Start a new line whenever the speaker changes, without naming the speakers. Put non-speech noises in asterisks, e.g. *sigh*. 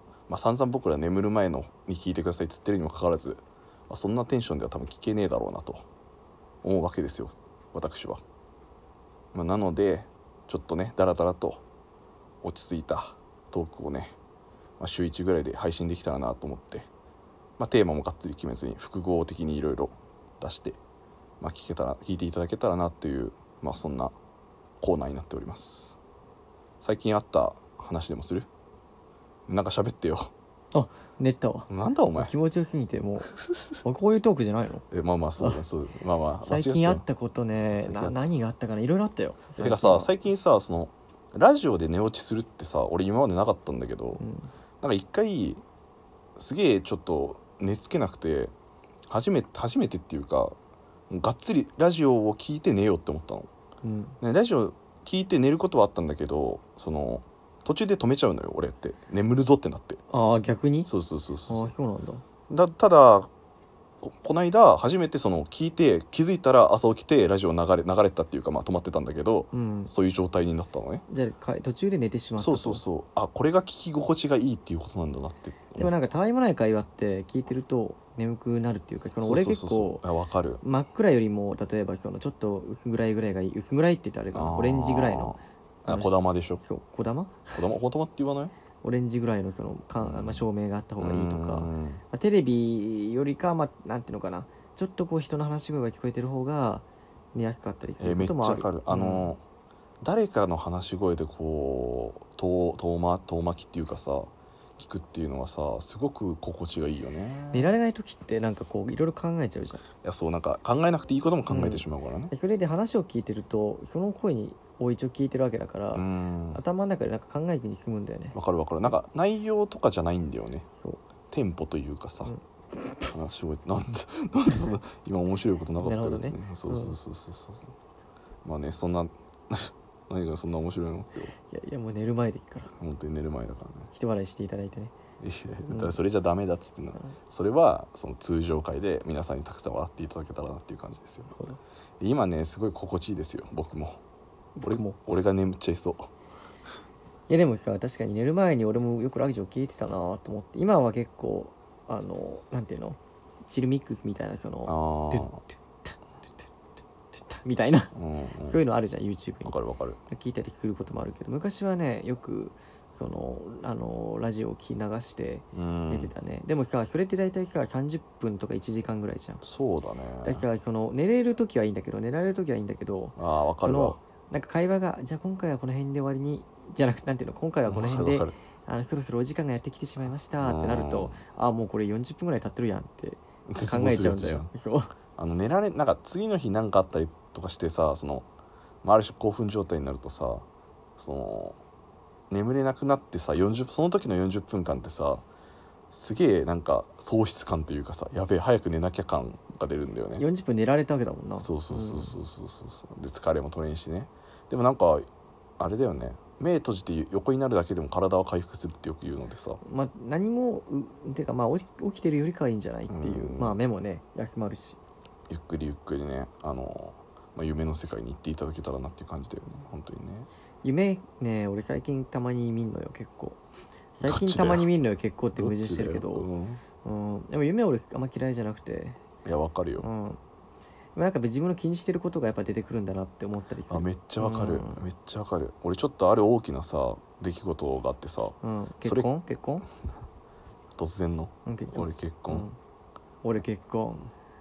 まあ、散々僕ら眠る前のに聞いてくださいっつってるにもかかわらず、まあ、そんなテンションでは多分聞けねえだろうなと思うわけですよ私は、まあ、なのでちょっとねダラダラと落ち着いたトークをね、まあ、週1ぐらいで配信できたらなと思って、まあ、テーマもがっつり決めずに複合的にいろいろ出してまあ、聞けたら聞いていただけたらなという、まあ、そんなコーナーになっております最近あった話でもするなんか喋ってよ
あ練ったわ
なんだお前
気持ちよすぎて
*laughs*
もうあこういうトークじゃないの
えまあまあそうだそうまあまあ
最近あっ
間違
たこと
最近
ね
あ
な
った
何があったかないろいろあったよ
てかさ最近さそのラジオで寝落ちするってさ俺今までなかったんだけど、
うん
なんか一回すげえちょっと寝つけなくて初めて初めてっていうかもうがっつりラジオを聞いて寝ようって思ったの
うん
ね、ラジオ聞いて寝ることはあったんだけどその途中で止めちゃうのよ俺って眠るぞってなって
ああ逆に
そうそうそう
ああ
そ
ー
う
そうなんだ
だただここないだ初めてその聞いて気づいたら朝起きてラジオ流れ流れてたっていうかまあ止まってたんだけど
うん
そういう状態になったのね
じゃあか途中で寝てしまった
そうそう
う
そうあこれが聞き心地がいいっていうことなんだなって
でもなんかたわいもない会話って聞いてると眠くなるっていうかその俺結構
あわかる
真っ暗よりも例えばそのちょっと薄暗いぐらいがいい薄暗いって言ったらあれか
あ
な
ー
オレンジぐらいの
あ小玉でしょ
そう小玉
小玉小玉って言わない
オレンジぐらいのそのか、まあ、照明があった方がいいとか、
う
ま
ん
あ、テレビよりか、まあ、なんていうのかなちょっとこう人の話し声が聞こえてる方が寝やすかったりす
えー
る
め
こ
っちゃ
ともある
わかるあの、誰かの話し声でこう遠遠ま遠巻きっていうかさ聞くっていうのはさすごく心地がいいよね
寝
い
られない時ってなんかこういろいろ考えちゃうじゃん
やそうなんか考えなくていいことも考えてしまうからね
でそれで話を聞いてるとその声にお一応聞いてるわけだから、
うんわ、
頭の中でなんか考えずに済むんだよね
かるわかるなんか内容とかじゃないんだよね
そう
テンポというかさ、
うん
話し声なんて *laughs* なんてそんな今面白いことなかったやつね
なる
そうそうそうそうそう、まあねそんな *laughs* 何がそんな面白いの今日
いやいやもう寝る前ですから
本当に寝る前だからね
人笑いしていただいてね
いや
うん
だからそれじゃダメだっつってんの、
うん
それはその通常会で皆さんにたくさん笑っていただけたらなっていう感じですよ
ほら
今ねすごい心地いいですよ僕も俺
僕も
俺が眠っちゃいそう
いやでもさ確かに寝る前に俺もよくラジオ聞いてたなと思って今は結構あのなんていうのチルミックスみたいなその
あ
ドゥッ
あ
ドゥッドゥッドゥッドゥッドゥッドゥッみたいな
うん、うん、
そういうのあるじゃん YouTube
わ
に
かるわかる
聞いたりすることもあるけど昔はねよくそのあのラジオを聞き流して
うん
寝てたね、でもさそれって大体さ30分とか1時間ぐらいじゃん
そうだ
だ
ね
からさその寝れる時はいいんだけど寝られる時はいいんだけど
ああわか
そ
るわ
のなんか会話がじゃあ今回はこの辺で終わりにじゃなくてなんていうの今回はこの辺
わ
で
かる
あのそろそろお時間がやってきてしまいまし
わかる
たってなるとあもうこれ40分ぐらい経ってるやんって
うん
考えちゃうんだよそう
あの寝られなんか次の日何かあったりとかしてさその、まあ、ある種興奮状態になるとさその眠れなくなってさ40その時の40分間ってさすげえなんか喪失感というかさやべえ早く寝なきゃ感が出るんだよね
40分寝られたわけだもんな
そうそうそうそううそうそうそうで疲れも取れんしねでもなんかあれだよね目閉じて横になるだけでも体は回復するってよく言うのでさ
んまあ何もうてかまあ起き起きてるよりかはいいんじゃないっていう
うん
まあ目もね休まるし
ゆっくりゆっくりねあの、まあ、夢の世界に行っていただけたらなっていう感じだよね本当にね
夢ね俺最近たまに見んのよ結構最
どっ
近
ちだ
た
よ
まに見んのよ結構って矛盾
っち
して
だよ
るけど
うん
うんでも夢俺あんま嫌いじゃなくて
いやわかるよ、
うんでもなんか自分の気にしてることがやっぱ出てくるんだなって思ったりする
あめっちゃわかる、
うん
めっちゃわかる俺ちょっとある大きなさ出来事があってさ
うん、
そ
結
れ
婚結婚
突然の
うん結婚
俺結
う
婚
ん、俺結婚